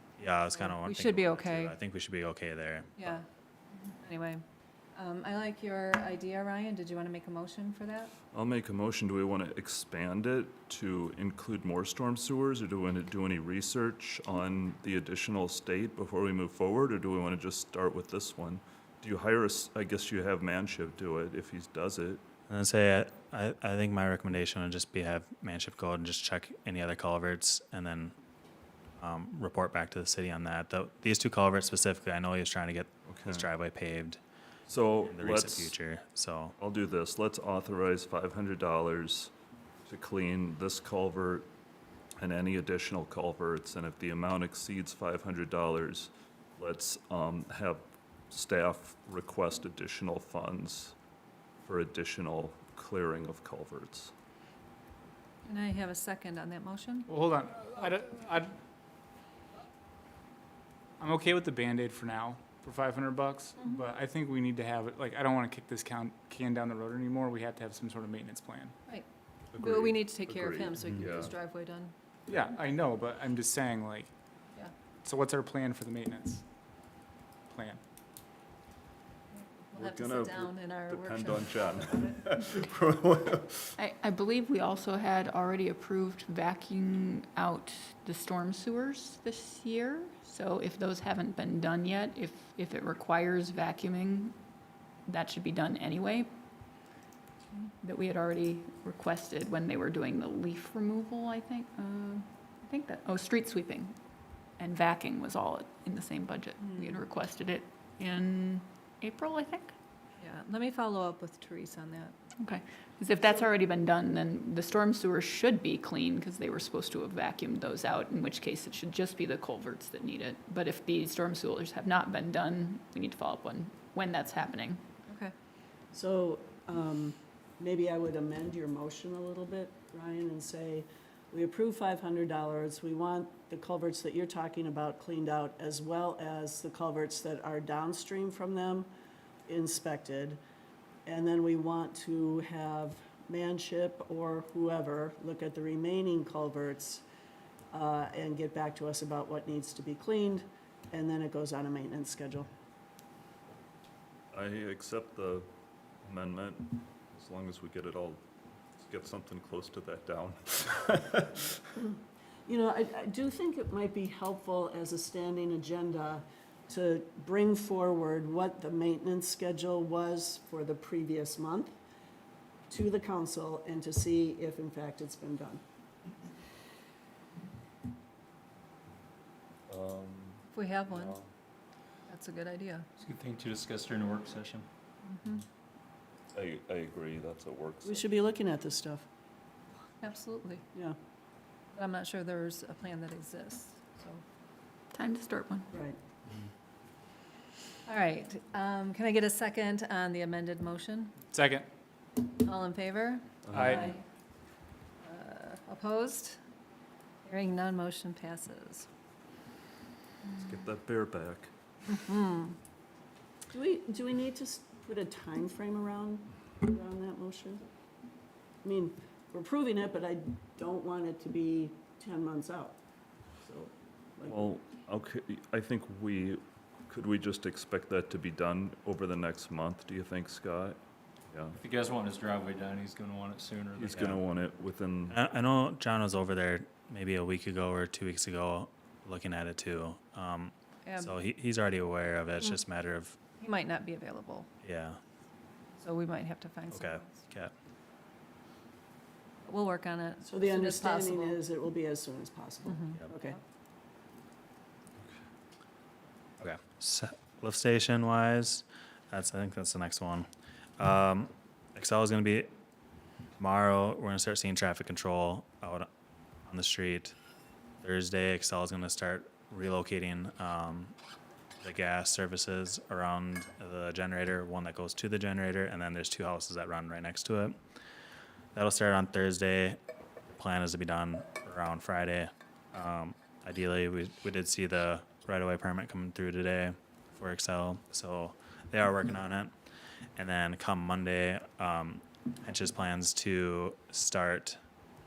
Yeah, I was kind of. We should be okay. I think we should be okay there. yeah. Anyway, um, I like your idea, Ryan. Did you want to make a motion for that? I'll make a motion. Do we want to expand it to include more storm sewers, or do we want to do any research on the additional state before we move forward, or do we want to just start with this one? Do you hire us? I guess you have Manship do it if he does it. And I'd say I, I, I think my recommendation would just be have Manship go out and just check any other culverts and then um, report back to the city on that. Though these two culverts specifically, I know he was trying to get his Hmm. Okay. driveway paved So in the recent let's. future. So I'll do this. Let's authorize five hundred dollars to clean this culvert and any additional culverts, and if the amount exceeds five hundred dollars, let's, um, have staff request additional funds for additional clearing of culverts. And I have a second on that motion. Well, hold on. I, don't- I, am okay with the Band-Aid for now, for five hundred bucks, Mhm. but I think we need to have, it. like, I don't wanna kick this can, can down the road anymore. We have to have some sort of maintenance plan. But we need to take care of Agreed. him so we can get Yeah. his driveway done. Yeah, I know, but I'm just saying, like, Yeah. so what's our plan for the maintenance? Plan. We'll We're have to gonna sit down in our workshop. depend on John. and talk about it. I, I believe we also had already approved vacuuming out the storm sewers this year. So if those haven't been done yet, if, if it requires vacuuming, that should be done anyway. That we had already requested when they were doing the leaf removal, I think, uh, I think that, oh, street sweeping and vacuuming was all in the same budget. We had Hmm. requested it in April, I think. Yeah, let me follow up with Therese on that. Because if that's already been done, then the storm sewer should be clean, because they were supposed to have vacuumed those out, in which case it should just be the culverts that need it. But if the storm sewers have not been done, we need to follow up on when that's happening. Okay. So um, maybe I would amend your motion a little bit, Ryan, and say, we approve $500. We want the culverts that you're talking about cleaned out, as well as the culverts that are downstream from them inspected. And then we want to have Manship or whoever look at the remaining culverts uh, and get back to us about what needs to be cleaned, and then it goes on a maintenance schedule. I accept the amendment, as long as we get it all, get something close to that down. You know, I, I do think it might be helpful as a standing agenda to bring forward what the maintenance schedule was for the previous month to the council and to see if in fact it's been done. Um, If we have one, that's a good idea. It's a good thing to discuss during a work session. Mhm. I, I agree, that's a work We should be looking at this stuff, Absolutely. yeah, But I'm not sure there's a plan that exists, so. Time to start one. right. All right, um, can I get a second on the amended motion? Second. All in favor? Aye. Uh, Opposed? Hearing none, motion passes. Let's get that bear back. Hmm, Do we, do we need to s- put a time frame around, around that motion? I mean, we're approving it, but I don't want it to be ten months out, so. like- Well, okay, I think we, could we just expect that to be done over the next month, do you think, Scott? Yeah, If you guys want his driveway done, he's gonna want it sooner than. he's gonna want it within, I, I know John was over there maybe a week ago or two weeks ago looking at it too. Um, Yeah, So he, he's already aware of it. It's Mm. just a matter of, He might not be available, yeah, so we might have to find someone Okay. else. okay. We'll work on it. So the as soon as understanding possible. is it will be as soon as possible. Mhm. Yep. Okay. Okay. So, lift station wise, that's I think that's the next one. Um, Excel is going to be tomorrow. We're going to start seeing traffic control out on the street. Thursday, Excel is going to start relocating um, the gas services around the generator. One that goes to the generator, and then there's two houses that run right next to it. That'll start on Thursday. The plan is to be done around Friday. Um, ideally, we, we did see the right of way permit coming through today for Excel, so they are working on it. And then come Monday, um, Hench's plans to start